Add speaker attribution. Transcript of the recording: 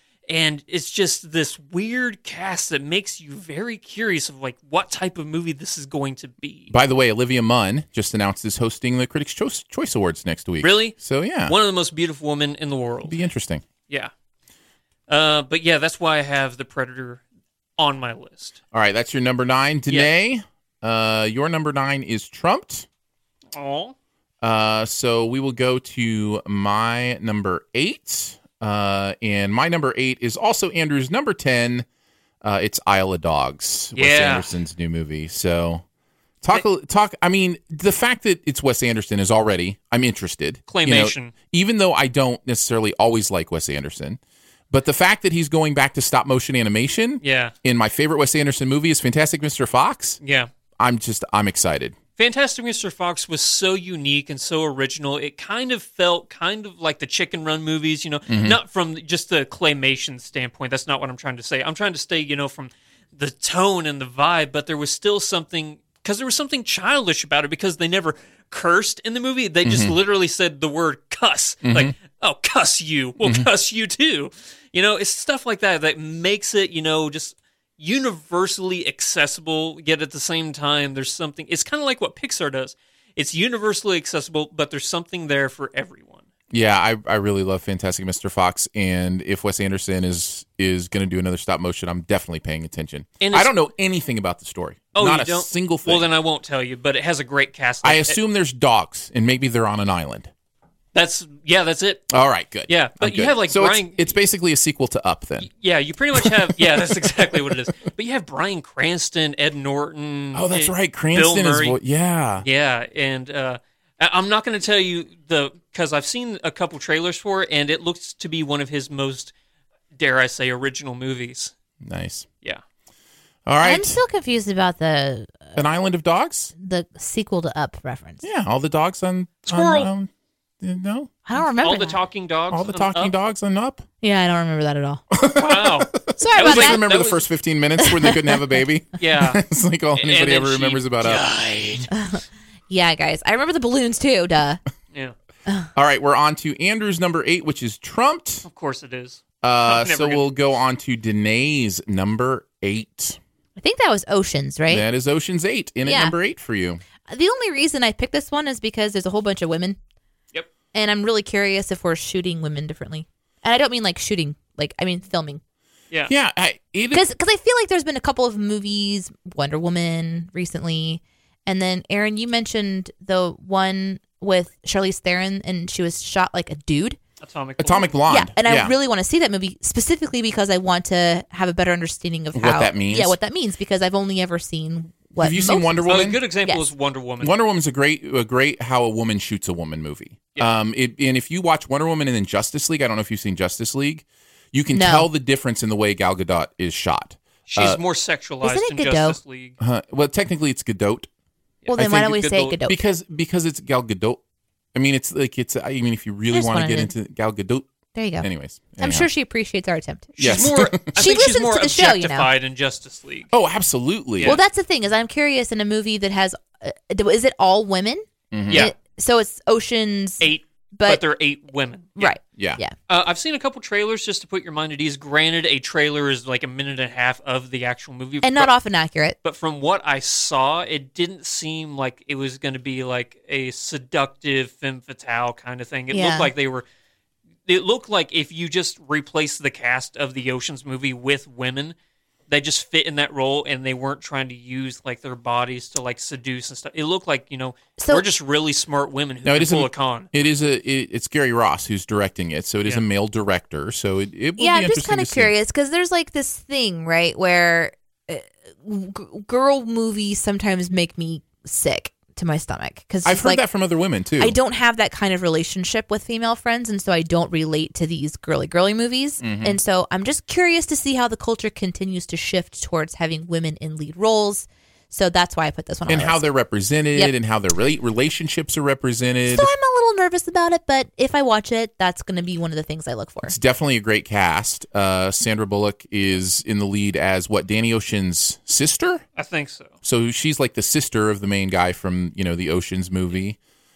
Speaker 1: and it's just this weird cast that makes you very curious of like what type of movie this is going to be.
Speaker 2: By the way, Olivia Munn just announced is hosting the Critics' Choice, Choice Awards next week.
Speaker 1: Really?
Speaker 2: So yeah,
Speaker 1: One of the most beautiful women in the world.
Speaker 2: be interesting.
Speaker 1: Yeah. Uh, but yeah, that's why I have the Predator on my list.
Speaker 2: All right, that's your number nine, Danae. Uh, your number nine is trumped.
Speaker 1: Oh,
Speaker 2: Uh, so we will go to my number eight. Uh, and my number eight is also Andrew's number 10. Uh, it's Isle of Dogs, Wes
Speaker 1: Yeah.
Speaker 2: Anderson's new movie. So talk, a- talk. I mean, the fact that it's Wes Anderson is already, I'm interested. You know,
Speaker 1: Claymation.
Speaker 2: even though I don't necessarily always like Wes Anderson, but the fact that he's going back to stop motion animation
Speaker 1: yeah,
Speaker 2: in my favorite Wes Anderson movie is Fantastic Mr. Fox.
Speaker 1: yeah.
Speaker 2: I'm just, I'm excited.
Speaker 1: Fantastic Mr. Fox was so unique and so original. It kind of felt kind of like the Chicken Run movies, you know, not from just the claymation standpoint. That's not what I'm trying to say. I'm trying to stay, you know, from the tone and the vibe, but there was still something because there was something childish about it because they never cursed in the movie. They just literally said the word cuss. Like, oh, cuss you. Well, cuss you too. You know, it's stuff like that that makes it, you know, just universally accessible, yet at the same time, there's something. It's kind of like what Pixar does. It's universally accessible, but there's something there for everyone.
Speaker 2: Yeah, I, I really love Fantastic Mr. Fox, and if Wes Anderson is is going to do another stop motion, I'm definitely paying attention.
Speaker 1: And
Speaker 2: I
Speaker 1: it's-
Speaker 2: don't know anything about the story.
Speaker 1: Oh,
Speaker 2: not
Speaker 1: you
Speaker 2: a
Speaker 1: don't?
Speaker 2: single thing.
Speaker 1: Well, then I won't tell you. But it has a great cast.
Speaker 2: I
Speaker 1: It-
Speaker 2: assume there's dogs, and maybe they're on an island.
Speaker 1: that's yeah, that's it.
Speaker 2: All right, good.
Speaker 1: Yeah,
Speaker 2: I'm
Speaker 1: but you
Speaker 2: good.
Speaker 1: have, like,
Speaker 2: so it's-
Speaker 1: Brian-
Speaker 2: It's, basically a sequel to Up. Then
Speaker 1: Yeah, you pretty much have. Yeah, that's exactly what it is. But you have Brian Cranston, Ed Norton.
Speaker 2: oh, that's
Speaker 1: eh,
Speaker 2: right.
Speaker 1: Bill
Speaker 2: Cranston is
Speaker 1: Murray.
Speaker 2: vo- yeah.
Speaker 1: Yeah, and uh, I- I'm not going to tell you the because I've seen a couple trailers for it, and it looks to be one of his most, dare I say, original movies.
Speaker 2: Nice.
Speaker 1: Yeah.
Speaker 2: All right,
Speaker 3: I'm still confused about the
Speaker 2: an island of dogs.
Speaker 3: the sequel to Up reference.
Speaker 2: Yeah, all the dogs on
Speaker 1: Squirrel.
Speaker 2: On, um, no,
Speaker 3: I don't remember
Speaker 1: all the
Speaker 3: that.
Speaker 1: talking dogs.
Speaker 2: all the
Speaker 1: on
Speaker 2: talking
Speaker 1: Up.
Speaker 2: dogs on Up.
Speaker 3: Yeah, I don't remember that at all.
Speaker 1: Wow.
Speaker 3: Sorry
Speaker 1: That was
Speaker 3: about that.
Speaker 2: I
Speaker 1: like
Speaker 2: just remember
Speaker 1: that
Speaker 2: the
Speaker 1: was-
Speaker 2: first 15 minutes where they couldn't have a baby.
Speaker 1: Yeah.
Speaker 2: it's like all
Speaker 1: And
Speaker 2: anybody
Speaker 1: then
Speaker 2: ever
Speaker 1: she
Speaker 2: remembers about Up.
Speaker 1: died.
Speaker 3: yeah, guys, I remember the balloons too. Duh.
Speaker 1: yeah.
Speaker 2: All right, we're on to Andrew's number eight, which is trumped.
Speaker 1: Of course it is.
Speaker 2: Uh,
Speaker 1: Never
Speaker 2: so
Speaker 1: gonna-
Speaker 2: we'll go on to Danae's number eight.
Speaker 3: I think that was Oceans, right?
Speaker 2: That is Ocean's Eight in at
Speaker 3: Yeah.
Speaker 2: number eight for you.
Speaker 3: The only reason I picked this one is because there's a whole bunch of women,
Speaker 1: Yep.
Speaker 3: and I'm really curious if we're shooting women differently. And I don't mean like shooting, like I mean filming,
Speaker 1: Yeah.
Speaker 2: Yeah, I, it is.
Speaker 3: because I feel like there's been a couple of movies, Wonder Woman recently, and then Aaron, you mentioned the one with Charlize Theron, and she was shot like a dude.
Speaker 1: Atomic.
Speaker 2: Atomic
Speaker 1: Blonde.
Speaker 2: Blonde.
Speaker 3: Yeah, and I really want to see that movie specifically because I want to have a better understanding of
Speaker 2: What
Speaker 3: how
Speaker 2: that means?
Speaker 3: Yeah, what that means because I've only ever seen what.
Speaker 2: have you seen
Speaker 3: most-
Speaker 2: Wonder Woman?
Speaker 1: Oh, A good example
Speaker 3: Yes.
Speaker 1: is Wonder Woman.
Speaker 2: Wonder Woman's a great, a great how a woman shoots a woman movie.
Speaker 1: Yeah.
Speaker 2: Um, it, and if you watch Wonder Woman and then Justice League, I don't know if you've seen Justice League, you can
Speaker 3: No.
Speaker 2: tell the difference in the way Gal Gadot is shot.
Speaker 1: She's
Speaker 2: uh,
Speaker 1: more sexualized
Speaker 3: Isn't
Speaker 1: in
Speaker 3: it Godot?
Speaker 1: Justice League.
Speaker 2: Uh, well, technically, it's Gadot
Speaker 3: Well,
Speaker 2: I
Speaker 3: then why
Speaker 2: think
Speaker 3: don't we
Speaker 1: it's
Speaker 3: say
Speaker 1: Godot.
Speaker 3: Godot?
Speaker 2: because because it's Gal Gadot. I mean, it's like it's. I mean, if you really
Speaker 3: just
Speaker 2: want to
Speaker 3: wanted
Speaker 2: get
Speaker 3: to-
Speaker 2: into Gal Gadot,
Speaker 3: There you go.
Speaker 2: anyways,
Speaker 3: I'm
Speaker 2: anyhow.
Speaker 3: sure she appreciates our attempt.
Speaker 1: She's
Speaker 2: Yes.
Speaker 1: more.
Speaker 3: She
Speaker 1: I think she's
Speaker 3: listens
Speaker 1: more
Speaker 3: to the show, you know.
Speaker 1: objectified in Justice League.
Speaker 2: Oh, absolutely.
Speaker 1: Yeah.
Speaker 3: Well, that's the thing is I'm curious in a movie that has uh, is it all women?
Speaker 2: Mm-hmm.
Speaker 1: Yeah.
Speaker 3: It- so it's oceans
Speaker 1: Eight, but,
Speaker 3: but,
Speaker 1: they're eight women. Yeah.
Speaker 3: right.
Speaker 2: Yeah.
Speaker 3: Yeah.
Speaker 1: Uh, I've seen a couple trailers just to put your mind at ease. Granted, a trailer is like a minute and a half of the actual movie,
Speaker 3: And not
Speaker 1: but,
Speaker 3: often accurate.
Speaker 1: But from what I saw, it didn't seem like it was going to be like a seductive femme fatale kind of thing. It
Speaker 3: Yeah.
Speaker 1: looked like they were. It looked like if you just replace the cast of the Ocean's movie with women, they just fit in that role, and they weren't trying to use like their bodies to like seduce and stuff. It looked like you know
Speaker 3: So-
Speaker 1: we're just really smart women who
Speaker 2: No, it
Speaker 1: can
Speaker 2: is a-
Speaker 1: pull a con.
Speaker 2: It is a it, it's Gary Ross who's directing it, so it is
Speaker 1: Yeah.
Speaker 2: a male director. So it, it will
Speaker 3: yeah, I'm just
Speaker 2: be interesting
Speaker 3: kind of
Speaker 2: to see.
Speaker 3: curious because there's like this thing, right, where uh, g- girl movies sometimes make me sick to my stomach because
Speaker 2: I've heard
Speaker 3: like,
Speaker 2: that from other women too.
Speaker 3: I don't have that kind of relationship with female friends, and so I don't relate to these girly girly movies.
Speaker 2: Mm-hmm.
Speaker 3: And so I'm just curious to see how the culture continues to shift towards having women in lead roles. So that's why I put this one.
Speaker 2: and
Speaker 3: on
Speaker 2: how
Speaker 3: the list.
Speaker 2: they're represented,
Speaker 3: Yep.
Speaker 2: and how their rela- relationships are represented.
Speaker 3: So I'm a little nervous about it, but if I watch it, that's going to be one of the things I look for.
Speaker 2: it's definitely a great cast. Uh, Sandra Bullock is in the lead as what Danny Ocean's sister.
Speaker 1: I think so.
Speaker 2: So she's like the sister of the main guy from you know the Ocean's movie.